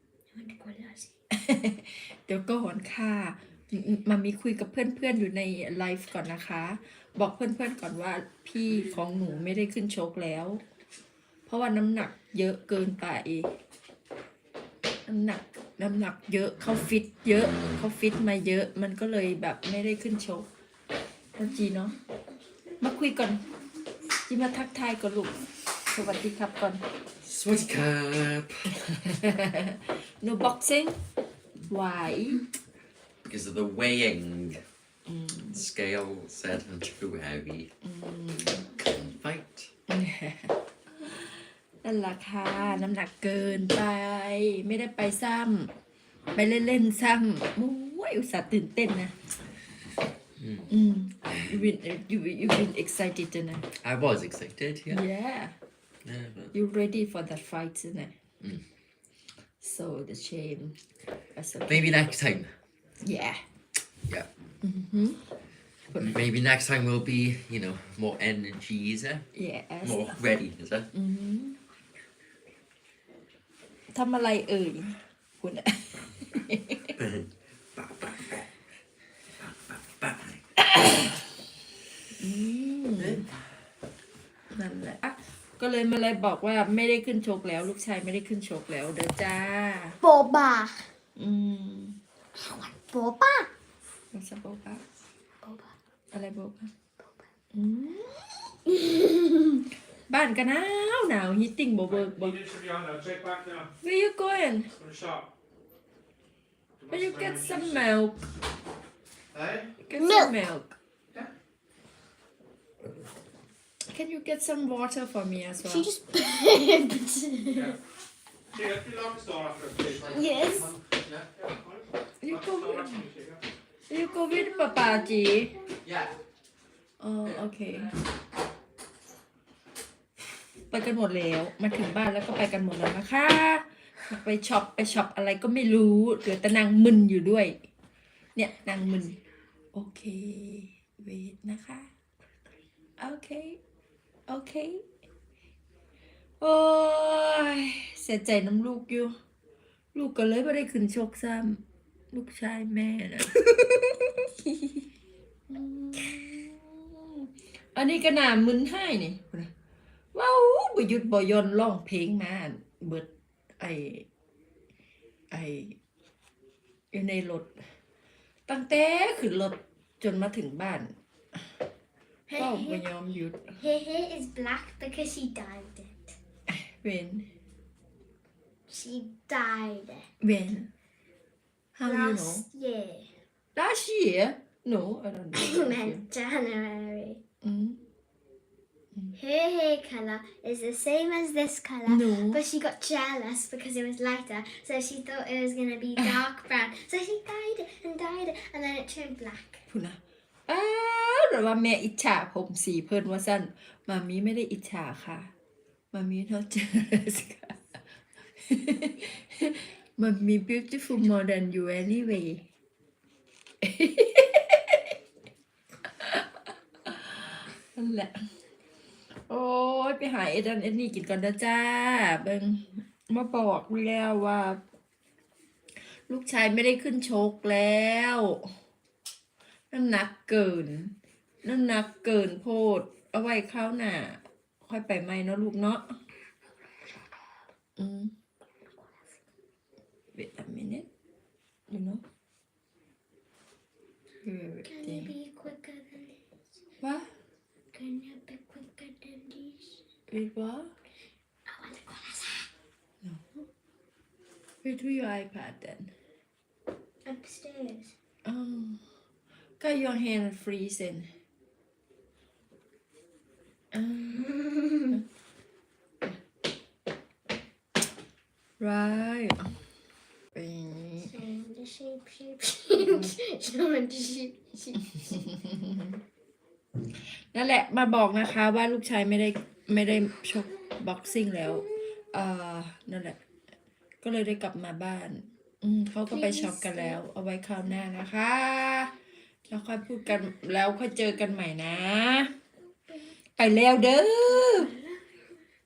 เดี๋ยวก็หอนค่ะมามีคุยกับเพื่อนๆอยู่ในไลฟ์ก่อนนะคะ บอกเพื่อนๆก่อนว่าพี่ของหนูไม่ได้ขึ้นโชกแล้ว เพราะว่าน้ำหนักเยอะเกินไป น้ำหนักน้ำหนักเยอะเขาฟิตเยอะเขาฟิตมาเยอะ มันก็เลยแบบไม่ได้ขึ้นโชกแล้วจีเนาะมาคุยก่อนจีมาทักทายก่อนลูกสวัสดีครับก่อน Sweaty cap. no boxing why Because of the weighing. Scale said I'm too heavy. Couldn't fight. นั่นแหละค่ะ น้ำหนักเกินไป ไม่ได้ไปซ้ำ ไปเล่นๆซ้ำโอ้ยอุตส่าห์ตื่นเต้นนะอืม you been you you been excited นะ I was excited, yeah. yeah yeah but you ready for that fight นะ So the shame. Okay. Maybe next time. Yeah. Yeah. Mm-hmm. Maybe next time we'll be, you know, more energizer, Yeah. more ready, is that? อืมทำอะไรเอ่ยคุณอะ ก็เลยมาเลยบอกว่าไม่ได้ขึ้นชกแล้ว ลูกชายไม่ได้ขึ้นชกแล้วเด้อจ้า Boba. อืม Boba. มันจะบอกว่า Boba. อะไรบอกว่าอืมบ้านก็หนาวหนาวฮีตติ้งบ่เบิกบ่ You should be on now. Check back now. Where you going For the shop. Where you get some milk Hey? Get Milk. some milk Yeah. Can you get some water for me as well She just burped. Yeah. See, if you lock the store after a place like yes. Yeah, fine. You Lock go the store with after you take it. You go with ป๊าป๊าจี Yeah. อ๋อโอเคไปกันหมดแล้ว มาถึงบ้านแล้วก็ไปกันหมดแล้วนะคะ ไปช็อปไปช็อปอะไรก็ไม่รู้เหลือแต่นางมึนอยู่ด้วย เนี่ยนางมึน โอเค เวทนะคะโอเค โอเค โอ้ย เสียใจน้ำลูกอยู่ ลูกก็เลยไม่ได้ขึ้นชกซ้ำลูกชายแม่นะอันนี้ก็น่ามึนให้นี่ว้าวบยุดบอยอนร้องเพลงมาเบิดไอไออยู่ในรถ ตั้งแต่ขึ้นรถจนมาถึงบ้าน Her oh, hair, when you're on mute. Her hair is black because she dyed it. When? She dyed it. When? How Last do you know? year. Last year? No, I don't know. I meant January. Mm. Her hair colour is the same as this colour, no. but she got jealous because it was lighter, so she thought it was going to be dark brown. So she dyed it and dyed it, and then it turned black. Puna. อ้าวหรือว่าแม่อิจฉาผมสีเพิ่นว่าสั้นมามีไม่ได้อิจฉาค่ะมามีเท่าเจอสค่ะมามี beautiful more than you anyway นั่นแหละ โอ้ยไปหาเอ็ดันเอ็ดนี่กินก่อนนะจ้า เบิงมาบอกแล้วว่า ลูกชายไม่ได้ขึ้นชกแล้ว น้ำหนักเกิน น้ำหนักเกินโพด เอาไว้คราวหน้า ค่อยไปใหม่เนาะลูกเนาะอืม Wait a minute you know Can you be quicker than this? What? Can you be quicker than this? Wait what? I want to go outside. Where do your iPad then? Upstairs. Oh, got your hand freezing. Right. Eh, And the sheep, sheep, sheep. Showing the sheep, sheep. นั่นแหละมาบอกนะคะว่าลูกชายไม่ได้ไม่ได้ชกบ็อกซิ่งแล้วเอ่อนั่นแหละ ก็เลยได้กลับมาบ้าน อืมเขาก็ไปช็อปกันแล้ว เอาไว้คราวหน้านะคะ แล้วค่อยพูดกันแล้วค่อยเจอกันใหม่นะ ไปแล้วเด้อ